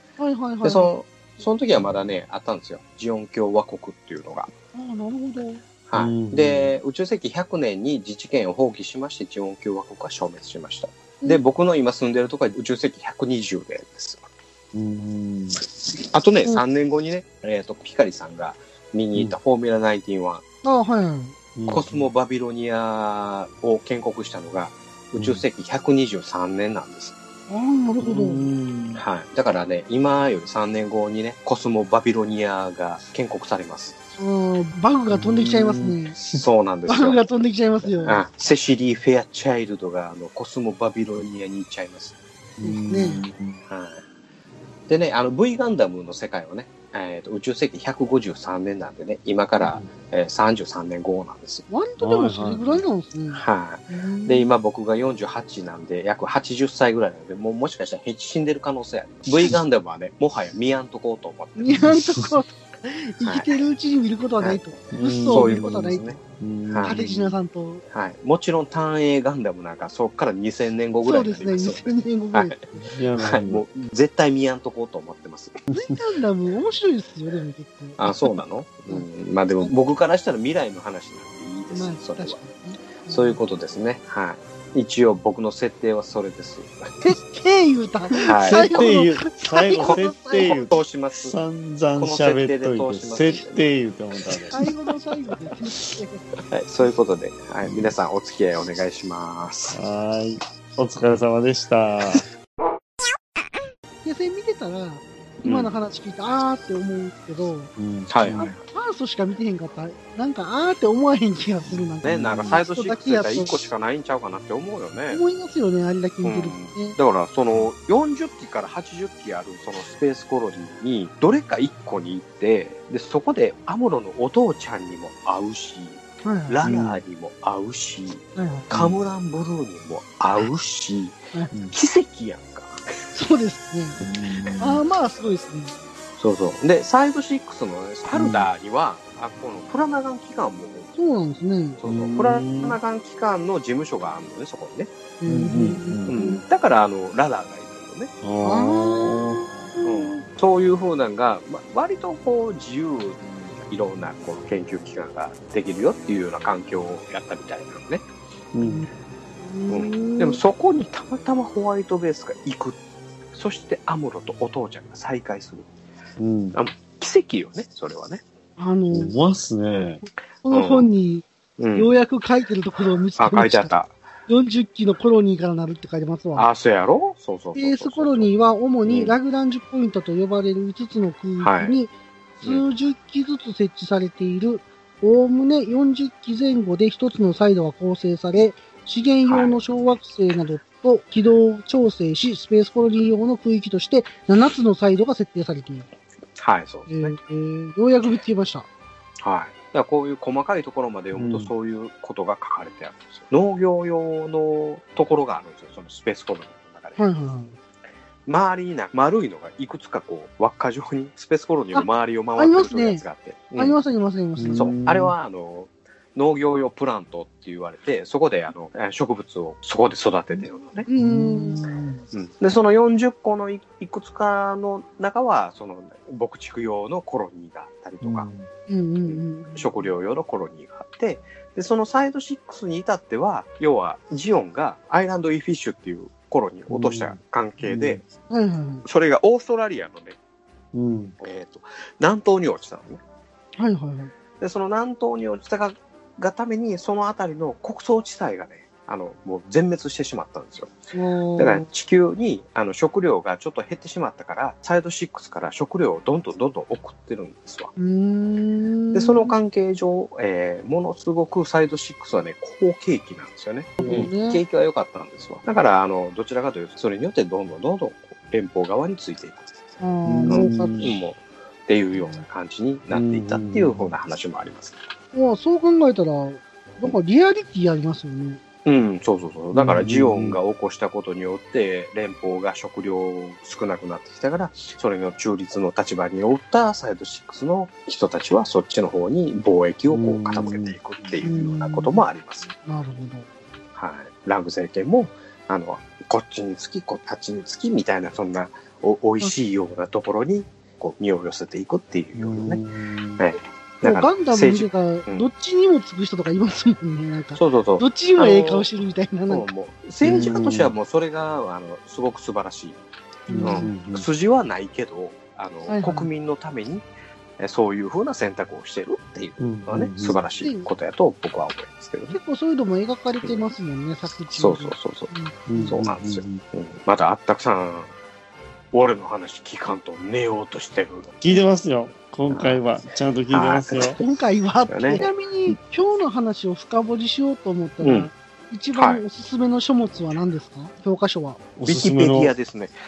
ははいはいはい。で、い。そあの、その時はまだね、あったんですよ。ジオン共和国っていうのが。あ、なるほど。はうんい。で、宇宙世紀100年に自治権を放棄しまして、ジオン共和国は消滅しました。で、僕の今住んでるとこは宇宙世紀120年です。うん。あとね、うん3年後にね、えーっと、ピカリさんが見に行ったフォーミュラ19は、ああ、はいはい。コスモバビロニアを建国したのが宇宙世紀123年なんです。ああ、なるほど。うん。はい。だからね、今より3年後にね、コスモバビロニアが建国されます。うん、バグが飛んできちゃいますね。そうなんでバ すグよが。飛んできちゃいますよ。あセシリー・フェアチャイルドがあのコスモバビロニアに行っちゃいます。ねはい。でね、あの V ガンダムの世界はね、えーと宇宙世紀153年なんでね、今から、えー33年後なんですよ。割とでもそれぐらいなんですね。はうんい。で、今僕が48なんで、約80歳ぐらいなんで、もうもしかしたら死んでる可能性ある。V ガンダムはね、もはや見やんとこうと思って。いやんとこ、生きてるうちに見ることはないと。うん嘘そをう見いうるここととはなですいねと。。うんはい蓼科さんと。はい。もちろん、単影ガンダムなんか、そっから2000年後ぐそらいうにでなすりね、ます2000よね。年後ぐらいです。いや、はい。もう、絶対見やんとこうと思ってます。 V ガンダム面白いですよ、でも結構。あ、そうなのうん。まあでも、僕からしたら未来の話なんでいいですまあよ、、そ確れかはに。。そういうことですね。はい。一応、僕の設定はそれです。と。設定言うた。はい最設後定の言う、最後設定 言う通します。散々喋っといて、設定言うてもダメ。最後の最後で設定。はい、そういうことで、はい、皆さんお付き合いお願いします。はーい。お疲れ様でした。で、それ見てたら、今の話聞いて、あーって思うけうど、んはいあファーストしか見てへんかった。なんか、あーって思わへん気がするなんか。ね、なんかサイドシックスがと1個しかないんちゃうかなって思うよね。思いますよね、あれだけう見てるとんね。だから、その40機から80機あるそのスペースコロニーに、どれか1個に行って、で、そこでアムロのお父ちゃんにも会うし、はいはいララーにも会うし、はいはいカムランブルーにも会うしうん、奇跡やんか。そうですね。あーまあ、すごいですね。そうそう。で、サイドシックスのねサルダーには、あこのプラナガン機関もそうなんですね。そうそうう、んプラナガン機関の事務所があるのね、そこにね。ううんんううんん、だから、あの、ラダーがいるのね。あうん、そういう風なんが、ま、割とこう、自由にいろんなこの研究機関ができるよっていうような環境をやったみたいなのね。ーうんうんでも、そこにたまたまホワイトベースが行く。そして、アムロとお父ちゃんが再会する。うん。奇跡よね、それはね。あうの、まっすね。この本にうよん。うやく書いてるところを見つけあ、書まいしてあった。 40期のコロニーからなるって書いてますわ。あ、そうやろそうそうそうそう。スペースコロニーは主うにんラグランジュポイントと呼ばれる5つの空域に数十機ずつ設置されている、おおむね40機前後で1つのサイドが構成され、資源用の小惑星などと軌道を調整し、スペースコロニー用の空域として7つのサイドが設定されている。はい、そうですね。えーようやく見つけました。はい。だからこういう細かいところまで読むと、うんそういうことが書かれてあるんですよ。農業用のところがあるんですよ、そのスペースコロニーの中で。はいはいはい。周りにな、丸いのがいくつかこう、輪っか状に、スペースコロニーの周りを回あありっまてするねようなやつがあって。うんありますありますあります。うんそう。あれは、あの、農業用プラントって言われて、そこで、あの、えー植物をそこで育ててるのね。うーん。うん。で、その40個のいいくつかの中は、その、牧畜用のコロニーがあったりとか、うんうんうん。食料用のコロニーがあって、で、そのサイド6に至っては、要はジオンがアイランドイフィッシュっていうコロニーを落とした関係で、はいはいはそれがオーストラリアのね、うん。えっ、と、南東に落ちたのね。い。はいはいはい。で、その南東に落ちたががために、そのあたりの穀倉地帯がね、あの、もう全滅してしまったんですよ。おーだから地球にあの食料がちょっと減ってしまったから、サイド6から食料をどんどんどんどん送ってるんですわ。うーん。で、その関係上、えーものすごくサイド6はね、好景気なんですよね。なるほどね景気は良かったんですわ。だから、あの、どちらかというと、それによってどんどんどんどんこう連邦側についていく。あーそうかうんもうっていうような感じになっていったっていうふうな話もあります。まあ、そう考えたら、なんかリアリティありますよね。うん、そうそうそう。だから、ジオンが起こしたことによって、連邦が食料少なくなってきたから、それの中立の立場におったサイド6の人たちは、そっちの方に貿易をこう傾けていくっていうようなこともあります。なるほはい、ラング政権もあのこっちにつきこっちにつきみたいなそんなお美味しいようなところにこう身を寄せていくっていうようなね、はい、ど。だもかうガらンダム見て政治たら、んどっちにもつく人とかいますもんね。なんか、そうそうそうどっちにもええ顔してるみたいな、なんもうか。もう政治家としてはもうそれがあのすごく素晴らしい、うん筋はないけどあの、はいはい国民のためにえそういうふうな選択をしてるっていうのはね、うん素晴らしいことやと僕は思いますけどね結構そういうのも描かれてますもんね、作中そうそうそうそうそうなんですよ。うんまだあったくさん、俺の話聞かんと寝ようとしてる。聞いてますよ。今回は、ちゃんと聞いてますよ。今回は、だねちなみに今日の話を深掘りしようと思ったら、うん一番おすすめの書物は何ですか、教科書は。おウすィキすペデめのィ、アですね。